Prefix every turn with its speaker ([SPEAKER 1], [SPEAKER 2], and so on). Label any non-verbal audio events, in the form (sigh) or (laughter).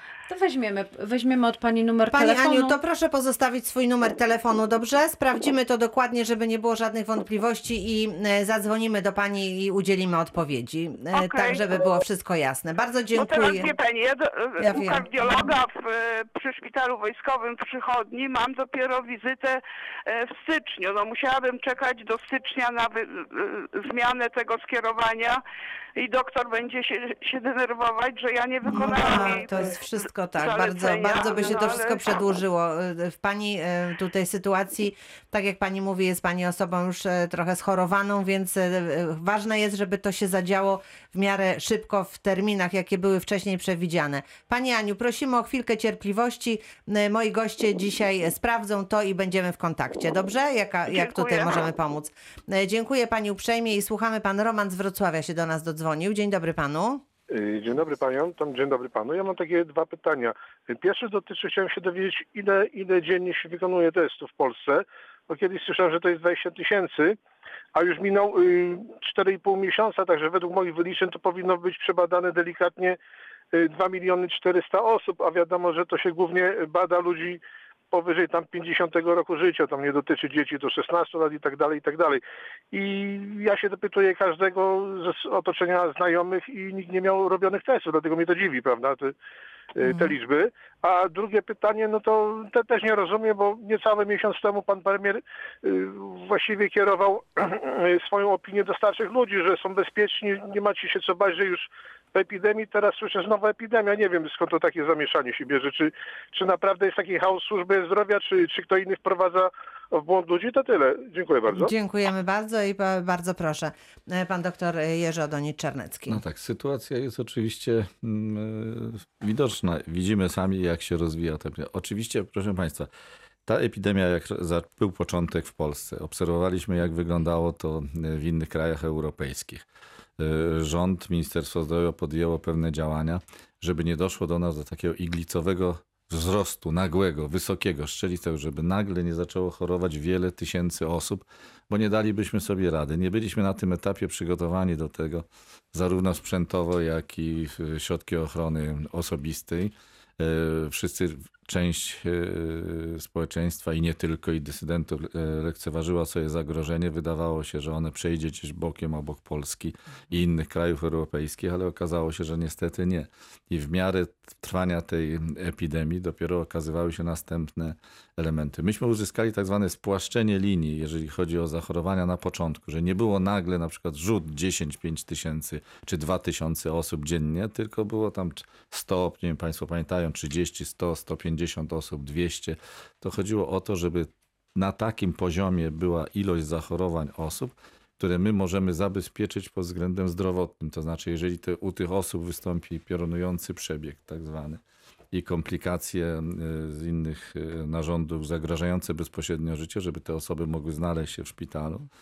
[SPEAKER 1] To weźmiemy, weźmiemy od pani numer
[SPEAKER 2] Pani
[SPEAKER 1] telefonu.
[SPEAKER 2] Aniu, to proszę pozostawić swój numer telefonu, dobrze? Sprawdzimy to dokładnie, żeby nie było żadnych wątpliwości i e, zadzwonimy do pani i udzielimy odpowiedzi, e,
[SPEAKER 3] Okej.
[SPEAKER 2] tak żeby było wszystko jasne. Bardzo
[SPEAKER 3] No teraz
[SPEAKER 2] dziękuję.
[SPEAKER 3] wie pani, ja, do,
[SPEAKER 2] Ja
[SPEAKER 3] u kardiologa w, e, przy szpitalu wojskowym w przychodni mam dopiero wizytę e, w styczniu. No musiałabym czekać do stycznia na wy, e, zmianę tego skierowania i doktor będzie się, się denerwować, że ja nie wykonałam
[SPEAKER 2] A,
[SPEAKER 3] jej
[SPEAKER 2] No to jest wszystko tak, bardzo,
[SPEAKER 3] zalecenia,
[SPEAKER 2] bardzo by się
[SPEAKER 3] no
[SPEAKER 2] to
[SPEAKER 3] ale-
[SPEAKER 2] wszystko przedłużyło. E, W pani e, tutaj sytuacji, tak jak pani mówi, jest pani osobą już e, trochę schorowaną, więc ważne jest, żeby to się zadziało w miarę szybko w terminach, jakie były wcześniej przewidziane. Pani Aniu, prosimy o chwilkę cierpliwości. Moi goście dzisiaj sprawdzą to i będziemy w kontakcie. Dobrze? Jaka, jak tutaj możemy pomóc? Dziękuję pani uprzejmie i słuchamy. Pan Roman z Wrocławia się do nas dodzwonił. Dzień dobry panu.
[SPEAKER 4] Y, Dzień dobry tam dzień dobry panu. Ja mam takie dwa pytania. Y, Pierwsze dotyczy, chciałem się dowiedzieć, ile, ile dziennie się wykonuje testów w Polsce. Bo kiedyś słyszałem, że to jest 20 tysięcy, a już minął y, 4,5 miesiąca, także według moich wyliczeń to powinno być przebadane delikatnie y, 2 miliony 400 osób, a wiadomo, że to się głównie bada ludzi powyżej tam 50 roku życia, tam nie dotyczy dzieci do 16 lat i tak dalej, i tak dalej. I ja się dopytuję każdego z otoczenia znajomych i nikt nie miał robionych testów, dlatego mnie to dziwi, prawda, te, te liczby. A drugie pytanie, no to te też nie rozumiem, bo niecały miesiąc temu pan premier y, właściwie kierował (clears throat) swoją opinię do starszych ludzi, że są bezpieczni, nie macie się co bać, że już w epidemii, teraz słyszę znowu epidemia. Nie wiem skąd to takie zamieszanie się bierze. Czy, czy naprawdę jest taki chaos służby zdrowia, czy, czy kto inny wprowadza w błąd ludzi? To tyle. Dziękuję bardzo.
[SPEAKER 2] Dziękujemy bardzo i ba- bardzo proszę. E, Pan doktor Jerzy Odonicz-Czarnecki.
[SPEAKER 5] No tak, sytuacja jest oczywiście mm, e, widoczna. Widzimy sami, jak się rozwija ta epidemia. Oczywiście, proszę Państwa, ta epidemia, jak był początek w Polsce, obserwowaliśmy, jak wyglądało to w innych krajach europejskich. E, Rząd, Ministerstwo Zdrowia podjęło pewne działania, żeby nie doszło do nas do takiego iglicowego wzrostu nagłego, wysokiego, szczelistego, żeby nagle nie zaczęło chorować wiele tysięcy osób, bo nie dalibyśmy sobie rady. Nie byliśmy na tym etapie przygotowani do tego, zarówno sprzętowo, jak i w środki ochrony osobistej. E, Wszyscy, część e, społeczeństwa i nie tylko, i dysydentów e, lekceważyła sobie zagrożenie. Wydawało się, że one przejdzie gdzieś bokiem obok Polski i innych krajów europejskich, ale okazało się, że niestety nie. I w miarę trwania tej epidemii dopiero okazywały się następne elementy. Myśmy uzyskali tak zwane spłaszczenie linii, jeżeli chodzi o zachorowania na początku, że nie było nagle na przykład rzut 10-5 tysięcy czy 2 tysiące osób dziennie, tylko było tam 100, nie wiem, Państwo pamiętają, 30, 100, 150 osób, 200. To chodziło o to, żeby na takim poziomie była ilość zachorowań osób, które my możemy zabezpieczyć pod względem zdrowotnym. To znaczy, jeżeli te, u tych osób wystąpi piorunujący przebieg, tak zwany, i komplikacje e, z innych e, narządów zagrażające bezpośrednio życie, żeby te osoby mogły znaleźć się w szpitalu